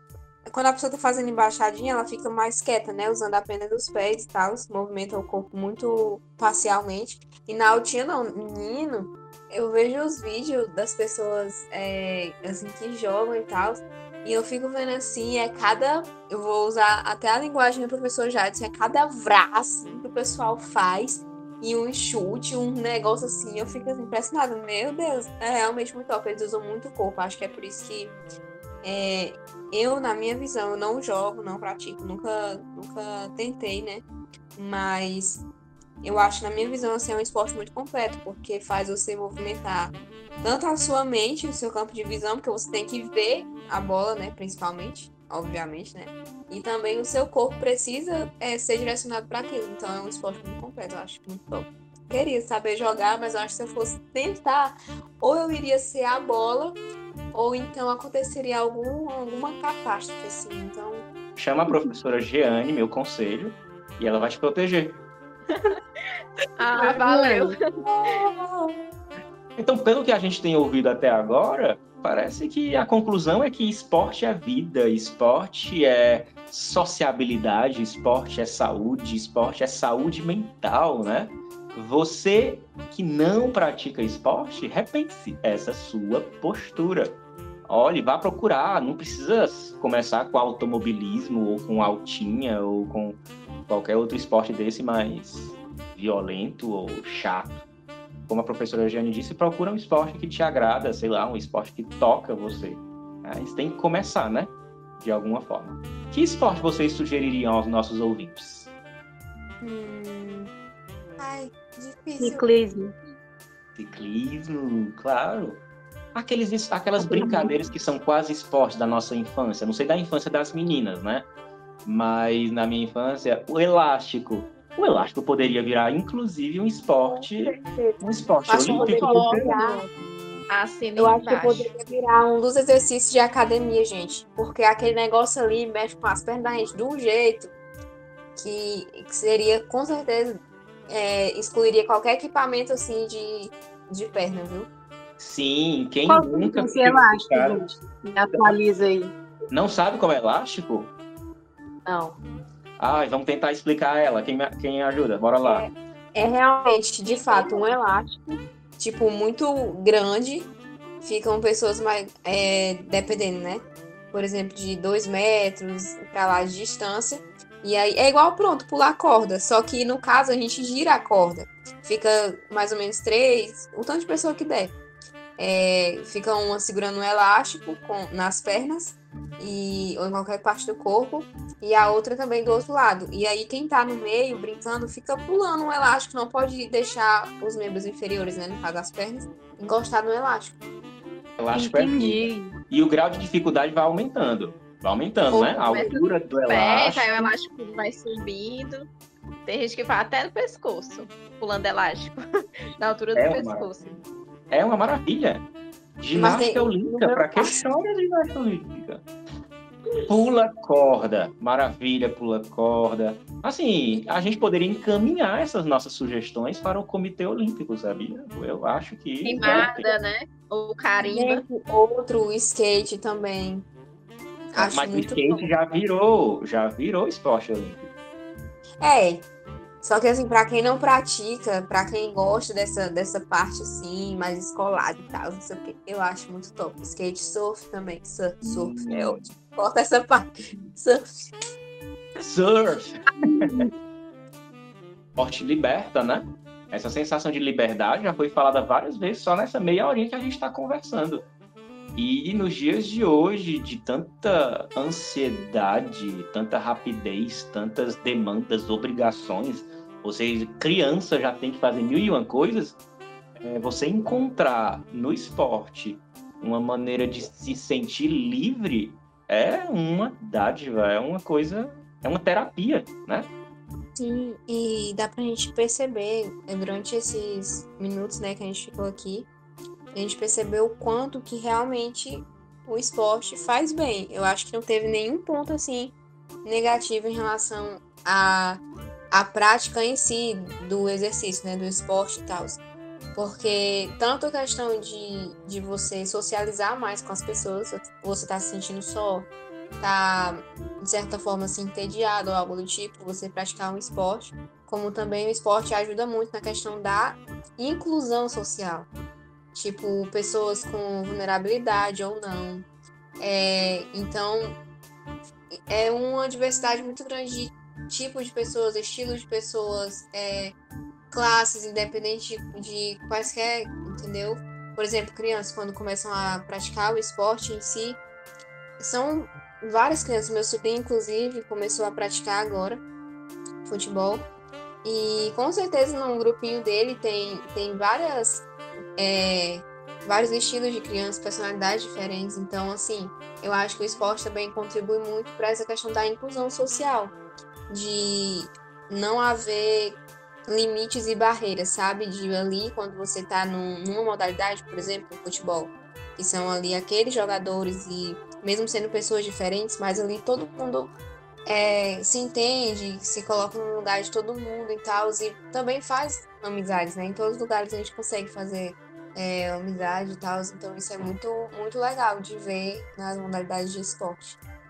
quando a pessoa tá fazendo embaixadinha, ela fica mais quieta, né? Usando apenas os pés e tal, movimenta o corpo muito parcialmente. E na altinha, não, menino, eu vejo os vídeos das pessoas é, assim que jogam e tal. E eu fico vendo assim, é cada. Eu vou usar até a linguagem do professor Jadson, é cada vraço que o pessoal faz e um chute, um negócio assim, eu fico assim, impressionada. Meu Deus, é realmente muito top. Eles usam muito corpo. Acho que é por isso que é, eu, na minha visão, eu não jogo, não pratico, nunca, nunca tentei, né? Mas eu acho, na minha visão, assim, é um esporte muito completo, porque faz você movimentar tanto a sua mente, o seu campo de visão, porque você tem que ver a bola, né? Principalmente, obviamente, né? E também o seu corpo precisa é, ser direcionado para aquilo. Então é um esporte muito completo, eu acho muito bom. Queria saber jogar, mas eu acho que se eu fosse tentar, ou eu iria ser a bola, ou então aconteceria algum, alguma catástrofe, assim. Então. Chama a professora Jeane, meu conselho, e ela vai te proteger. Ah, valeu. Então, pelo que a gente tem ouvido até agora, parece que a conclusão é que esporte é vida, esporte é sociabilidade, esporte é saúde, esporte é saúde mental, né? Você que não pratica esporte, repense essa sua postura. Olhe, vá procurar, não precisa começar com automobilismo ou com altinha ou com qualquer outro esporte desse mais violento ou chato. Como a professora Jane disse, procura um esporte que te agrada, sei lá, um esporte que toca você. Mas tem que começar, né? De alguma forma. Que esporte vocês sugeririam aos nossos ouvintes? Hum... Ai, difícil. Ciclismo. Ciclismo, claro. Aqueles, aquelas brincadeiras que são quase esportes da nossa infância. Não sei da infância das meninas, né? Mas na minha infância, o elástico. O elástico poderia virar, inclusive, um esporte. Um esporte acho olímpico. Assim, eu acho que poderia virar um dos exercícios de academia, gente. Porque aquele negócio ali mexe com as pernas da gente de um jeito que, que seria, com certeza, é, excluiria qualquer equipamento assim de, de perna, viu? Sim, quem Qual nunca. é elástico, gente? Me atualiza aí. Não sabe como é elástico? Não. Ah, vamos tentar explicar ela. Quem, quem ajuda? Bora lá. É, é realmente, de fato, um elástico, tipo, muito grande. Ficam pessoas mais. É, dependendo, né? Por exemplo, de dois metros para lá de distância. E aí é igual, pronto, pular corda. Só que no caso a gente gira a corda. Fica mais ou menos três, o tanto de pessoa que der. É, fica uma segurando um elástico com, nas pernas e, ou em qualquer parte do corpo, e a outra também do outro lado. E aí quem tá no meio, brincando, fica pulando um elástico, não pode deixar os membros inferiores, né, no caso das pernas, encostar no elástico. Elástico é Entendi. E o grau de dificuldade vai aumentando. Vai aumentando, né? A altura do Pé, elástico. aí o elástico vai subindo. Tem gente que vai até no pescoço, pulando elástico, na altura do É uma- pescoço. É uma maravilha. Ginástica tem- olímpica, pra quem chora de ginástica olímpica? Pula corda, maravilha, pula corda. Assim, a gente poderia encaminhar essas nossas sugestões para o Comitê Olímpico, sabia? Eu acho que. Queimada, né? Ou carimba. Outro, skate também. Acho Mas o skate bom. já virou, já virou esporte olímpico. É. Só que assim, pra quem não pratica, pra quem gosta dessa, dessa parte assim, mais escolar e tal, não sei o quê, eu acho muito top. Skate surf também. Surf, surf é ótimo. Corta essa parte. Surf. Surf! Esporte liberta, né? Essa sensação de liberdade já foi falada várias vezes só nessa meia horinha que a gente está conversando. E nos dias de hoje, de tanta ansiedade, tanta rapidez, tantas demandas, obrigações, seja, criança já tem que fazer mil e uma coisas, é, você encontrar no esporte uma maneira de se sentir livre é uma dádiva, é uma coisa, é uma terapia, né? Sim, e dá pra gente perceber eh, durante esses minutos, né, que a gente ficou aqui, a gente percebeu o quanto que realmente o esporte faz bem. Eu acho que não teve nenhum ponto assim negativo em relação à, à prática em si do exercício, né, do esporte e tal. Porque tanto a questão de, de você socializar mais com as pessoas, você tá se sentindo só, tá de certa forma assim entediado ou algo do tipo, você praticar um esporte, como também o esporte ajuda muito na questão da inclusão social. Tipo, pessoas com vulnerabilidade ou não. É, então, é uma diversidade muito grande de tipos de pessoas, estilos de pessoas, é, classes, independente de, de quaisquer, entendeu? Por exemplo, crianças, quando começam a praticar o esporte em si, são várias crianças. Meu sobrinho, inclusive, começou a praticar agora futebol. E com certeza num grupinho dele tem, tem várias é, vários estilos de crianças, personalidades diferentes. Então, assim, eu acho que o esporte também contribui muito para essa questão da inclusão social, de não haver limites e barreiras, sabe? De ali, quando você tá num, numa modalidade, por exemplo, futebol, que são ali aqueles jogadores e mesmo sendo pessoas diferentes, mas ali todo mundo é, se entende, se coloca no lugar de todo mundo e tal, e também faz amizades, né? Em todos os lugares a gente consegue fazer é, amizade e tal, então isso é muito, muito legal de ver nas modalidades de esporte.